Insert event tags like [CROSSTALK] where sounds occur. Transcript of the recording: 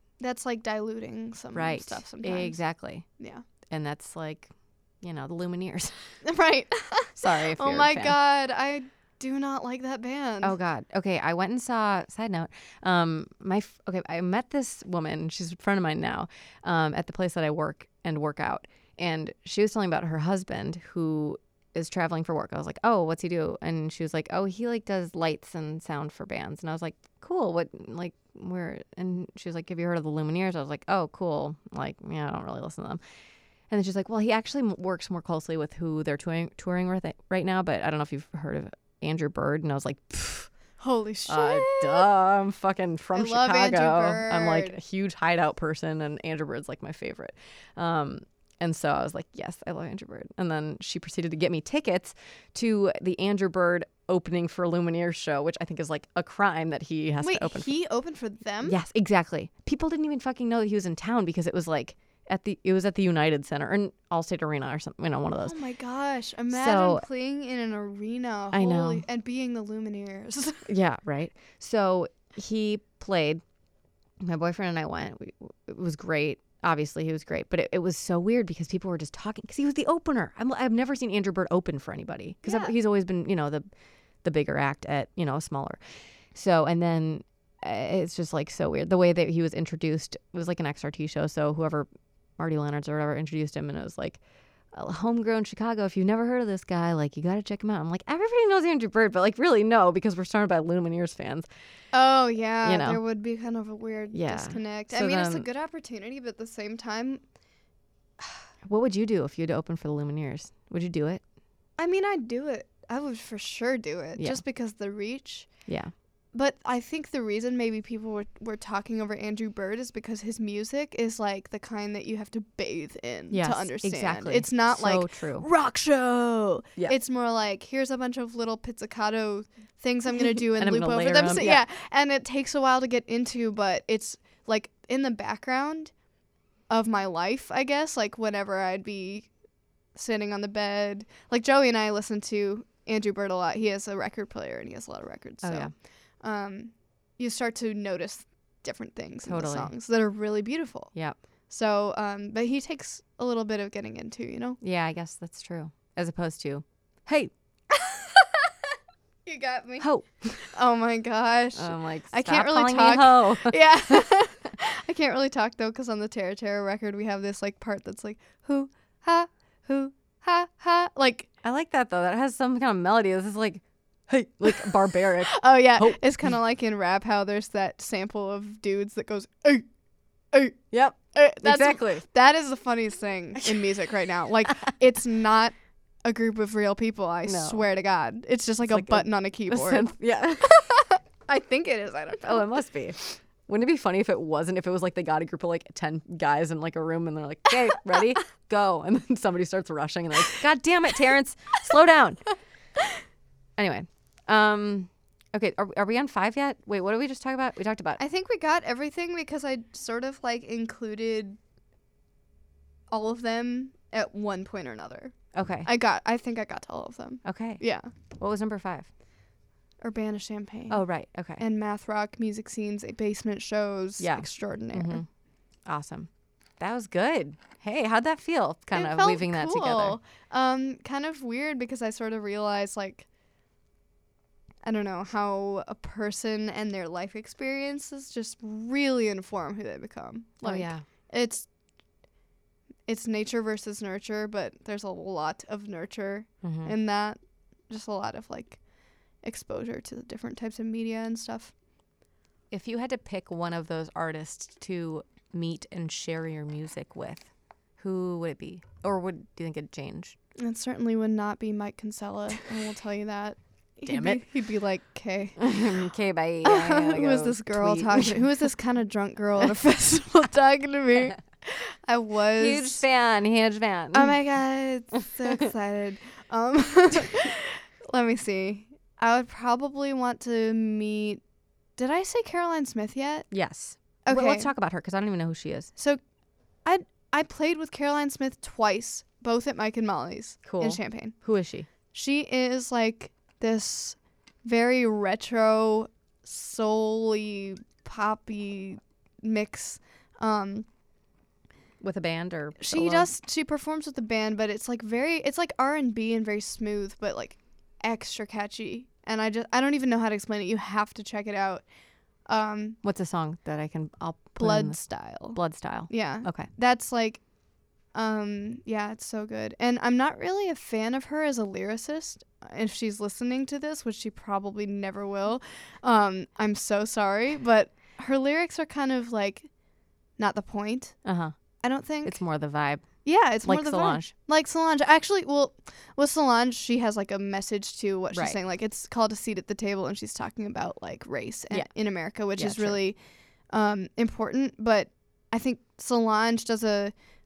That's like diluting some right stuff sometimes. exactly Yeah. [LAUGHS] and that's like you know the lumineers right. sorry [LAUGHS] if oh you're a my fan. god, I do not like that band. oh god okay i went and saw side note um my f- okay i met this woman she's a friend of mine now um at the place that i work and work out and she was telling about her husband who is traveling for work i was like oh what's he do and she was like oh he like does lights and sound for bands and i was like cool what like where and she was like have you heard of the lumineers i was like oh cool like yeah i don't really listen to them and then she's like, "Well, he actually m- works more closely with who they're touring touring with it right now, but I don't know if you've heard of Andrew Bird." And I was like, "Pff, Holy shit. uh, duh, I'm fucking from I love Chicago. Andrew I'm like Bird. a huge hideout person, and Andrew Bird's like my favorite. Um, and so I was like, yes, I love Andrew Bird. And then she proceeded to get me tickets to the Andrew Bird opening for Lumineers show, which I think is like a crime that he has Wait, to open. he opened for them? Yes, exactly. People didn't even fucking know that he was in town because it was like at the it was at the United Center and Allstate Arena or something, you know, one of Oh those. my gosh! Imagine playing in an arena. I know. holy- and being the Lumineers. [LAUGHS] Yeah, right. So he played. My boyfriend and I went. We, it was great. Obviously, he was great, but it, it was so weird because people were just talking because he was the opener. I'm, I've never seen Andrew Bird open for anybody because Yeah. he's always been, you know, the the bigger act at you know smaller. So and then uh, it's just like so weird the way that he was introduced it was like an XRT show. So whoever Marty Leonard's or whatever introduced him and it was like uh, homegrown Chicago. If you've never heard of this guy, like you got to check him out. I'm like everybody knows Andrew Bird, but like really no because we're surrounded by Lumineers fans. oh yeah, You know. there would be kind of a weird Yeah. disconnect. I So mean, it's a then- good opportunity, but at the same time, What would you do if you had to open for the Lumineers? Would you do it? I mean, I'd do it. I would for sure do it, Yeah. just because the reach. Yeah, But I think the reason maybe people were, were talking over Andrew Bird is because his music is like the kind that you have to bathe in Yes, to understand. exactly. It's not so like true. rock show. Yeah. It's more like here's a bunch of little pizzicato things [LAUGHS] I'm gonna do and, And I'm loop gonna over layer them. them, So, yeah. yeah. And it takes a while to get into, but it's like in the background of my life, I guess. Like whenever I'd be sitting on the bed. Like Joey and I listen to Andrew Bird a lot. He has a record player and he has a lot of records. Oh, so yeah. um you start to notice different things in Totally. the songs that are really beautiful. Yep. So, um, but he takes a little bit of getting into, you know? Yeah, I guess that's true. As opposed to, hey You got me. ho, Oh my gosh. I'm like I "Stop can't really calling me talk." [LAUGHS] ho. [LAUGHS] yeah. I can't really talk though, because on the Terra Terra record, we have this like part that's like, hoo, ha, hoo, ha, ha. Like, I like that though. That has some kind of melody. This is like, hey, like [LAUGHS] barbaric. oh yeah. Ho. It's kind of like in rap how there's that sample of dudes that goes, hey, hey, yep, hey. That's, exactly. That is the [LAUGHS] funniest thing in music right now. Like, it's not a group of real people, I No. swear to God. It's just like a like a- button on a A keyboard. synth- [LAUGHS] yeah. I think it is. I don't know. oh, it must be. Wouldn't it be funny if it wasn't? If it was like they got a group of like ten guys in like a room and they're like, [LAUGHS] "Okay, ready, go," and then somebody starts rushing and they're like, "God damn it, Terrence, slow [LAUGHS] down." Anyway, um, okay, are, are we on five yet? Wait, what did we just talk about? We talked about I think we got everything because I sort of like included all of them at one point or another. okay, I got I think I got to all of them. okay. Yeah. What was number five? Urbana Champagne. Oh, right, okay, And math rock music scenes, eh, basement shows. Yeah. Extraordinary. Mhm. awesome. That was good. Hey, how'd that feel? Kind It of felt weaving that together. cool. Um, kind of weird because I sort of realized like I don't know how a person and their life experiences just really inform who they become. oh Like, yeah, it's it's nature versus nurture, but there's a lot of nurture Mhm. in that. Just a lot of like exposure to the different types of media and stuff. If you had to pick one of those artists to meet and share your music with, who would it be? Or would do you think it'd [LAUGHS] change? It certainly would not be Mike Kinsella, I will tell you that. [LAUGHS] Damn he'd it. Be, he'd be like, "Okay, okay, bye. [LAUGHS] who is this girl [LAUGHS] talking? Who is this kind of drunk girl at a festival [LAUGHS] talking to me?" I was Huge fan, huge fan. [LAUGHS] Oh my god, so excited. Um [LAUGHS] let me see. I would probably want to meet Did I say Caroline Smith yet? yes. Okay. Okay. let's talk about her because I don't even know who she is. so I I played with Caroline Smith twice, both at Mike and Molly's Cool. in Champagne. Who is she? She is like this very retro soul-y, poppy mix um With a band or she solo? does she performs with the band but it's like very it's like r&b and very smooth but like extra catchy and i just i don't even know how to explain it you have to check it out um What's a song that I can? I'll put in blood the- style blood style. yeah Okay. that's like um yeah it's so good and i'm not really a fan of her as a lyricist if she's listening to this which she probably never will um i'm so sorry but her lyrics are kind of like not the point Uh huh. i don't think It's more the vibe. yeah it's like more the vibe. Solange. Like Solange, actually, well, with Solange, she has like a message to what she's Right. saying. Like it's called a seat at the table, and she's talking about like race and, Yeah. in America, which Yeah, is sure. really um, important. But I think Solange does a